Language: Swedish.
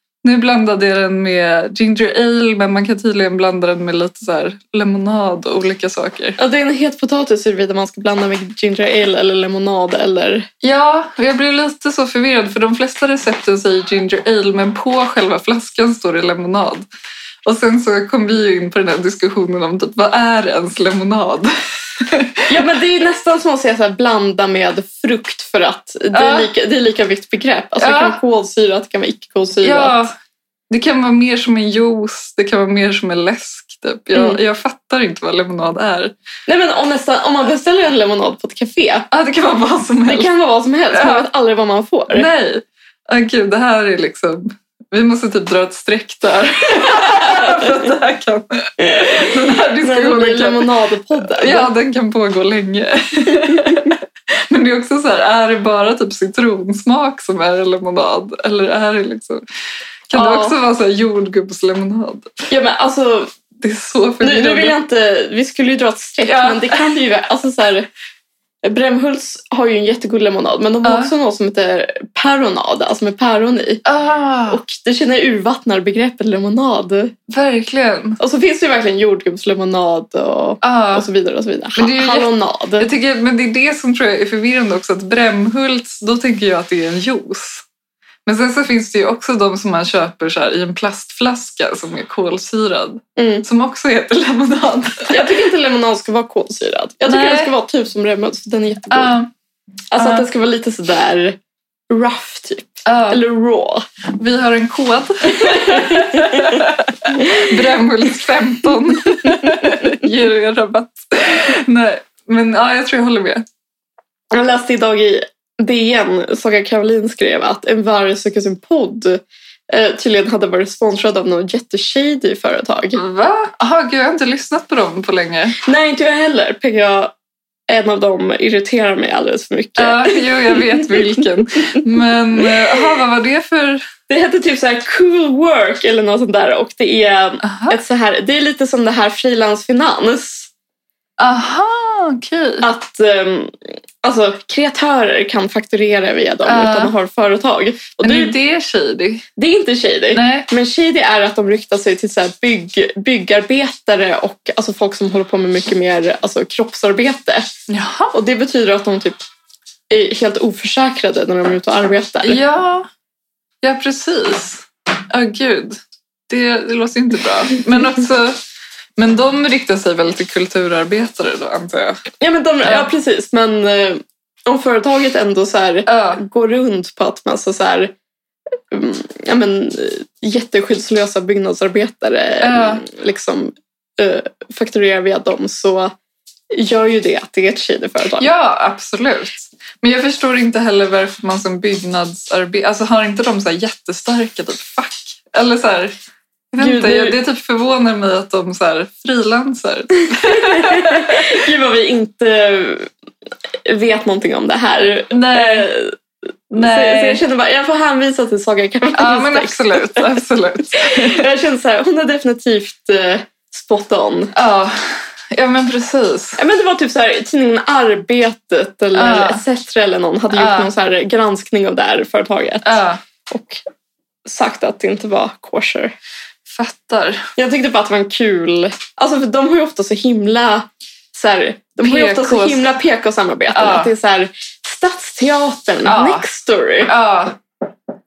Nu blandade jag den med ginger ale, men man kan tydligen blanda den med lite så här lemonad och olika saker. Ja, det är en het potatis huruvida man ska blanda med ginger ale eller lemonad eller... Ja, och jag blev lite så förvirrad för de flesta recepten säger ginger ale, men på själva flaskan står det lemonad. Och sen så kom vi ju in på den här diskussionen om typ, vad är ens lemonad? Ja, men det är ju nästan som att säga så här, blanda med frukt för att det är Ja. lika, det är lika vitt begrepp. Alltså, Ja. Det kan vara kolsyrat, det kan vara icke-kolsyrat. Ja, det kan vara mer som en juice, det kan vara mer som en läsk. Typ. Jag, Mm. jag fattar inte vad lemonad är. Nej, men om, nästan, om man beställer en lemonad på ett café, Ja, det kan vara vad som det helst. kan vara vad som helst. Ja. Man vet aldrig vad man får. Nej, ah, gud, det här är liksom... Vi måste typ dra ett streck där. För att det här kan... Den här Men det blir diskussionen kan... lemonadpodden. Ja, den kan pågå länge. Men det är också så här, är det bara typ citronsmak som är en lemonad? Eller är det liksom... Kan det Ja. också vara så här jordgubbslemonad? Ja, men alltså, Det är så nu, förvirrande. nu vill jag inte... Vi skulle ju dra ett streck, Ja. men det kan det ju... vara- Alltså, så här, Brämhults har ju en jättegod lemonad, men de har Ja. också något som heter päronad, alltså med päron i. Ah, Och det känner jag urvattnar begreppet lemonad. verkligen. Och så finns det ju verkligen jordgubbslemonad och, Ah. och så vidare. och så vidare. Men det är ju Hallonad. Jag tycker, men det är det som tror jag är förvirrande också. Att Brämhults, då tänker jag att det är en juice. Men sen så finns det ju också de som man köper så här i en plastflaska som är kolsyrad. Mm. Som också heter lemonad. Jag tycker inte lemonad ska vara kolsyrad. Jag tycker Nej. Ah, den ska vara typ som Brämhults, för den är jättegod. Ja, Alltså ja. att den ska vara lite sådär rough typ. Ja. Eller raw. Vi har en kod. Brännhult 15 ger er rabatt. Nej, men ja, jag tror jag håller med. Jag läste idag i DN, Saga Karolin skrev att En varg söker sin podd eh, tydligen hade varit sponsrad av något jätteshady företag. Mm. Va? Aha, gud, jag har inte lyssnat på dem på länge. Nej, inte jag heller. PGA, en av dem irriterar mig alldeles för mycket. Ja, jo, jag vet vilken. Men eh, aha, vad var det för... Det hette typ så här cool work eller något sånt där och det är Aha, ett så här, det är lite som det här frilansfinans. aha okej. Att ehm, alltså, kreatörer kan fakturera via dem Ja. utan att ha företag. Och Men det, är det shady? det är inte shady. Nej. Men shady är att de ryktar sig till så här bygg, byggarbetare och alltså folk som håller på med mycket mer alltså, kroppsarbete. Jaha. Och det betyder att de typ är helt oförsäkrade när de är ute och arbetar. Ja, ja precis. Ja, gud. Det, det låter inte bra. Men också... Men de riktar sig väl till kulturarbetare då, antar jag? Ja, men de, ja. Ja. precis. Men eh, om företaget ändå så här, Ja. går runt på att massa så här, mm, ja, men, eh, jätteskyddslösa byggnadsarbetare Ja. mm, liksom, eh, fakturerar via dem så gör ju det att det är ett shady-företag. ja, absolut. Men jag förstår inte heller varför man som byggnadsarbetare... Alltså har inte de så här jättestarka typ fack? Eller så här... Jag vet Gud, inte, nu- jag, det typ förvånar mig att de så här frilansar. Gud vad vi inte vet någonting om det här. Eh, Så, så jag känner bara, jag får hänvisa till Saga Karolins Ja, men text. absolut. absolut. Jag känner så här, hon har definitivt eh, spot on. Ja. ja, men precis. Ja, men det var typ så här, tidningen Arbetet eller Ja. etc. eller någon hade gjort Ja. någon så här granskning av det här företaget Ja, och sagt att det inte var kosher. fattar. Jag tyckte bara att det var en kul... Alltså för de har ju ofta så himla... Så här, de har ju ofta så PK. himla PK-samarbeten. Ja. Att det är så här, Stadsteatern, Ja. Next Story. Ja,